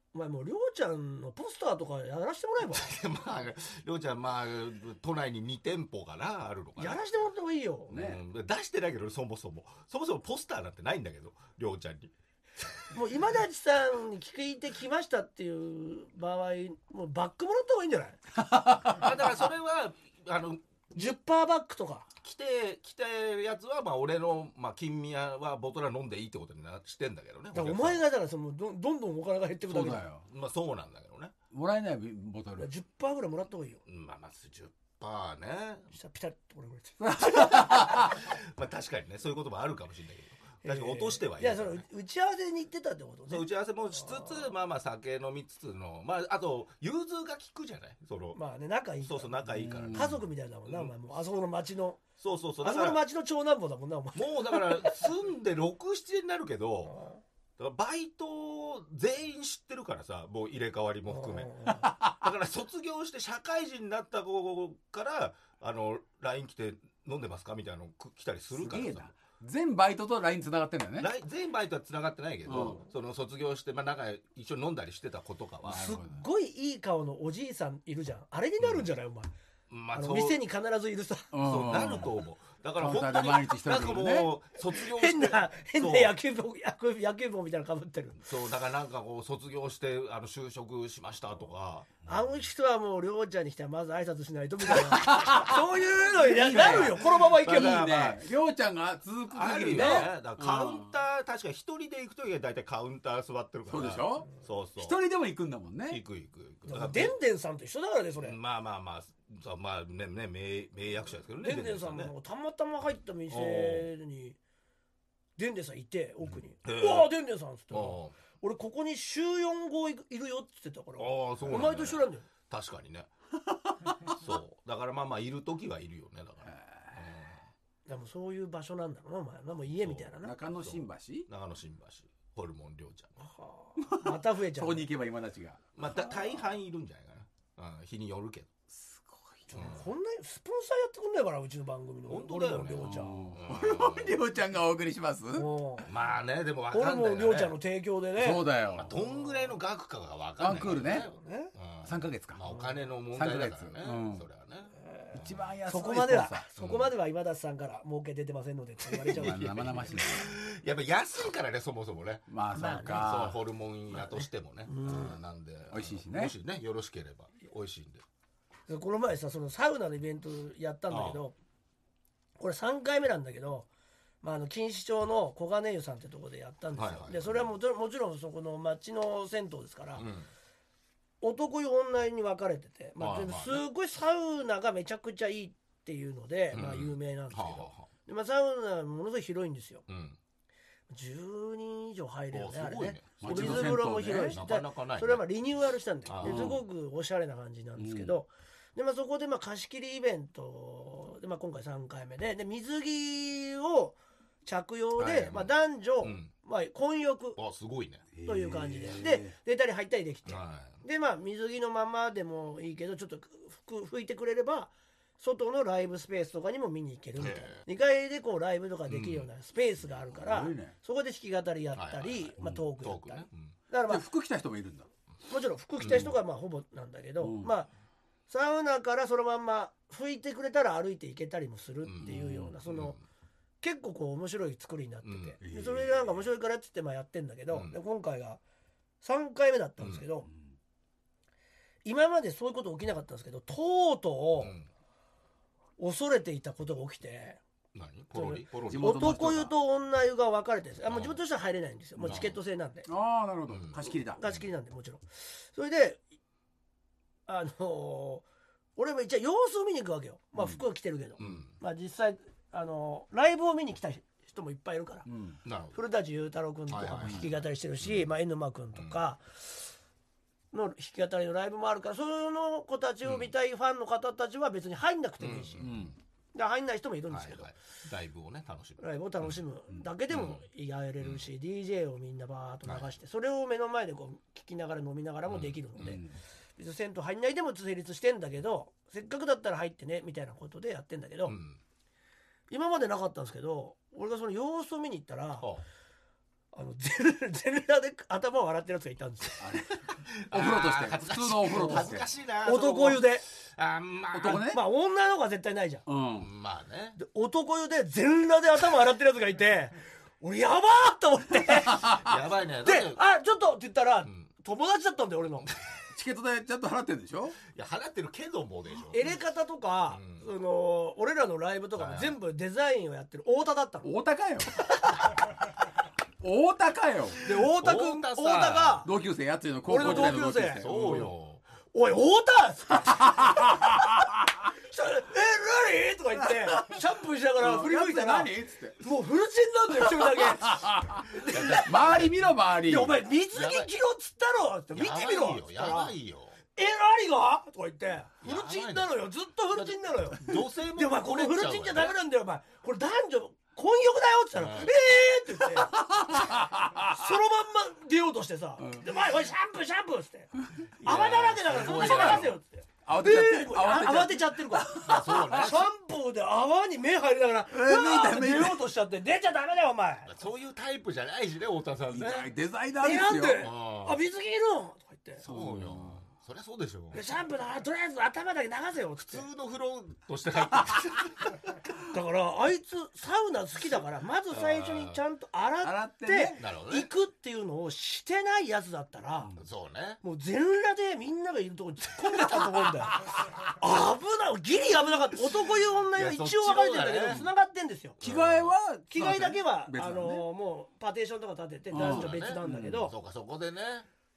お前もうりょうちゃんのポスターとかやらしてもらえばまありょうちゃんまあ都内に2店舗かなあるのかなやらしてもらった方がいいよ、ねうん、出してないけどそもそもそもそもポスターなんてないんだけどりょうちゃんにもう今立さんに聞いてきましたっていう場合もうバックもらった方がいいんじゃないあだからそれはあの10%バックとか来て来てるやつはまあ俺の、まあ、金宮はボトルは飲んでいいってことになしてんだけどねだからお客さん前がだからそのどどんどんお金が減ってーくだそけうだだよよ。まあそうなんだけどねもらえないボトル。 10%ぐらいもらった方がいいよまあまず10%ねそしたらピタッと俺も まあ確かにねそういうこともあるかもしれないけど確かに落としてはいいやかそらのね打ち合わせに行ってたってことそう打ねち合わせもしつつまあまあ酒飲みつつのまああと融通が効くじゃないその、まあね仲いいからそうそう仲いいからね、うん家族みたいだもんな、お前もうあそこの町のそうそうそうあだそかこのら町の長男坊だもんなお前もうだから住んで67年になるけどだからバイト全員知ってるからさもう入れ替わりも含めうんうんうんあだから卒業して社会人になった子からあの LINE 来て飲んでますかみたいなのく来たりするすからげえさな。全バイトと LINE 繋がってんだよね。ライン全バイトは繋がってないけど、その卒業して、まあ、なんか一緒に飲んだりしてた子とかは、なするっほどごいいい顔のおじいさんいるじゃんあれになるんじゃないお前まああのそう店に必ずいるさうんそうなると思うだからカウ本ンターで当に毎日一人なんでいかるねもう卒業して変な変そうな野球帽野球野球帽みたいなの被ってるそうだからなんかこう卒業してあの就職しましたとかあの人はもうりょうちゃんに来たらまず挨拶しないとみたいなそういうのになるよこのままいけばまあまあいいね。りょうちゃんが続くあ限るりよねね。だからカウンター、確かに一人で行く時は大体カウンター座ってるからそうでしょそうそう一人でも行くんだもんね行。く行く行くだからでんでんさんと一緒だからねそれ、まあまあまあそうまあねね名名役者ですけどねでんでんさんねもたまたま入った店にでんでんさんいて奥に「へえうわでんでんさん」っつってああ俺ここに週4号いるよっつってたからおああそうなんだ前と一緒なんだよ確かに ねそうだからまあまあいる時はいるよねだからでもそういう場所なんだろうなお前なもう家みたいなな中野新橋長野新橋ホルモン涼ちゃんはあまた増えちゃそうこに行けば今たちが。まあだ大半いるんじゃないかな、うん、日によるけどすちょこんなスポンサーやってくんないからうちの番組の本当だよね俺もりょうちゃんごい。りょうちゃんがお送りしますもまあねでもわうか俺んないもよ、ね、りょうちゃんの提供でねそうだまあよ。どんぐらいの額かがわかんないけど、ワンクーねうん3ヶ月かまあ、。お金の問題だからね三、ヶ月うんそれはね一番安いそこまではスポンサそこまでは今田さんから儲け出てませんのでって言われちゃうーまあ生々しいね。やっぱ安いからねそもそもねまあ、そうそうか。ホルモン屋としてもね、うんなんで美味しいしねもしねよろしければ美味しいんでこの前さそのサウナのイベントやったんだけどこれ3回目なんだけど、まあ、あの錦糸町の黄金湯さんってとこでやったんですよ、はいはいでそれはもちろんもちろんそこの町の銭湯ですから、ん男湯女湯に分かれてて、まあまあまあねすごいサウナがめちゃくちゃいいっていうので、まあ、うん有名なんですけはど、あ、はあはでまあ、サウナものすごい広いんですよあ、うん10人以上入れるよねおあすれごいねねお町水の風呂も銭湯ね広いし、なかなかないねそれはまあリニューアルしたんであでーすごくおしゃれな感じなんですけど、でまあ、そこでまあ貸し切りイベントで、まあ、今回3回目でで水着を着用で、はいはいまあ、男女、うんまあ混浴あすごいねという感じで、へーで出たり入ったりできて、はでまあ水着のままでもいいけどちょっと服拭いてくれれば外のライブスペースとかにも見に行けるみたいなへ2階でこうライブとかできるようなスペースがあるから、すごいねそこで弾き語りやったはいはいりはい、まあ、トーいクやトっークたり、ね、うんだからまじあゃあ服着た人もいるんだ。もちろん服着た人がまあほぼなんだけど、うんまあサウナからそのまんま拭いてくれたら歩いて行けたりもするっていうような、その、結構こう面白い作りになってて、うんでそれがなんか面白いからっつってまあやってんだけど、うんで今回が3回目だったんですけど、今までそういうこと起きなかったんですけどとううんとうんう恐れていたことが起きて、何ポロリポロリ地元の人が男湯と女湯が分かれてるんですあもううん自分としては入れないんですよもうチケット制なんでああなるほどうん。貸し切りだ。貸し切りなんでもちろんそれであのー俺も一応様子を見に行くわけよまあうん服は着てるけど、うんまあ実際あのーライブを見に来た人もいっぱいいるからうん。なるほど古舘裕太郎君とかも弾き語りしてるし、はいはいはいまあ、N 馬君とかの弾き語りのライブもあるからその子たちを見たいファンの方たちは別に入んなくてもいいし、ううん。で入んない人もいるんではすけいど、はいライブをね楽しむライブを楽しむだけでもやれるし、DJ をみんなバーッと流して、それを目の前でこう聞きながら飲みながらもできるので、うん別に銭湯入んないでも成立してんだけどせっかくだったら入ってねみたいなことでやってんだけど、うん今までなかったんですけど俺がその様子を見に行ったら。ああの全 全裸で頭を洗ってるやつがいたんですよあれ。 お風呂としてあー恥ずかしい普通のお風呂として恥ずかしいな男湯でであまあ男ねまあ女の子は絶対ないじゃんうん。まあねで男湯で全裸で頭洗ってるやつがいて俺やばーと思ってでやばいね「だってあちょっと」って言ったら、ん友達だったんだよ俺のチケット代ちゃんと払ってるんでしょ。いや払ってるけどもでしょ入れ方とか、うその俺らのライブとかも全部デザインをやってる太田だったの大高よ。大高よ。で太田君太太田さ田んが同級生やつの高校時代の同級俺の同級生。生そう。よ「おい太田!」っつってそしたらえ何?」とか言ってシャンプーしながら振り向いたら何っつって。もうフルチンなんだよ一人だけ。周り見ろ周 り。で、お前、水着着ろっつったろって、見てみろっつったやらば、いよえ、何がとか言って、フルチンなのよ、ずっとフルチンなのよ。やばいよ女性もで、お前、これフルチンじゃダメなんだよ、お前。これ男女、混浴だよって言ったら、うええんーって言って、そのまんま出ようとしてさ、で、お前、おい、シャンプー、シャンプーっつって、泡だらけだから、すそんごないねしゃがせよっつって。慌てちゃってもうあ慌慌てちゃてちゃってってるから。そうねシャンプーで泡に目入りながら、うーわーって見出たようとしちゃって、出ちゃダメだよ、お前。そういうタイプじゃないしね太田さんねいやデザイナーえでなんすよ。であーあ、水着いるのとか言って。そうよそりゃそうでしょシャンプーだからとりあえず頭だけ流せよっつって普通の風呂として入ってるだからあいつサウナ好きだからまず最初にちゃんと洗洗っっててねなるほど行ねくっていうのをしてないやつだったらそうねもう全裸でみんながいるとこに突っ込んでたと思うんだよ 危ないギリ危なかった男湯女湯は一応分かれてるんだけいやそどっちの方がね繋がってんですよ着替えは着替えだけは、別あなのねのもうパーテーションとか立てて男女別なんだけうど、そうかそこでね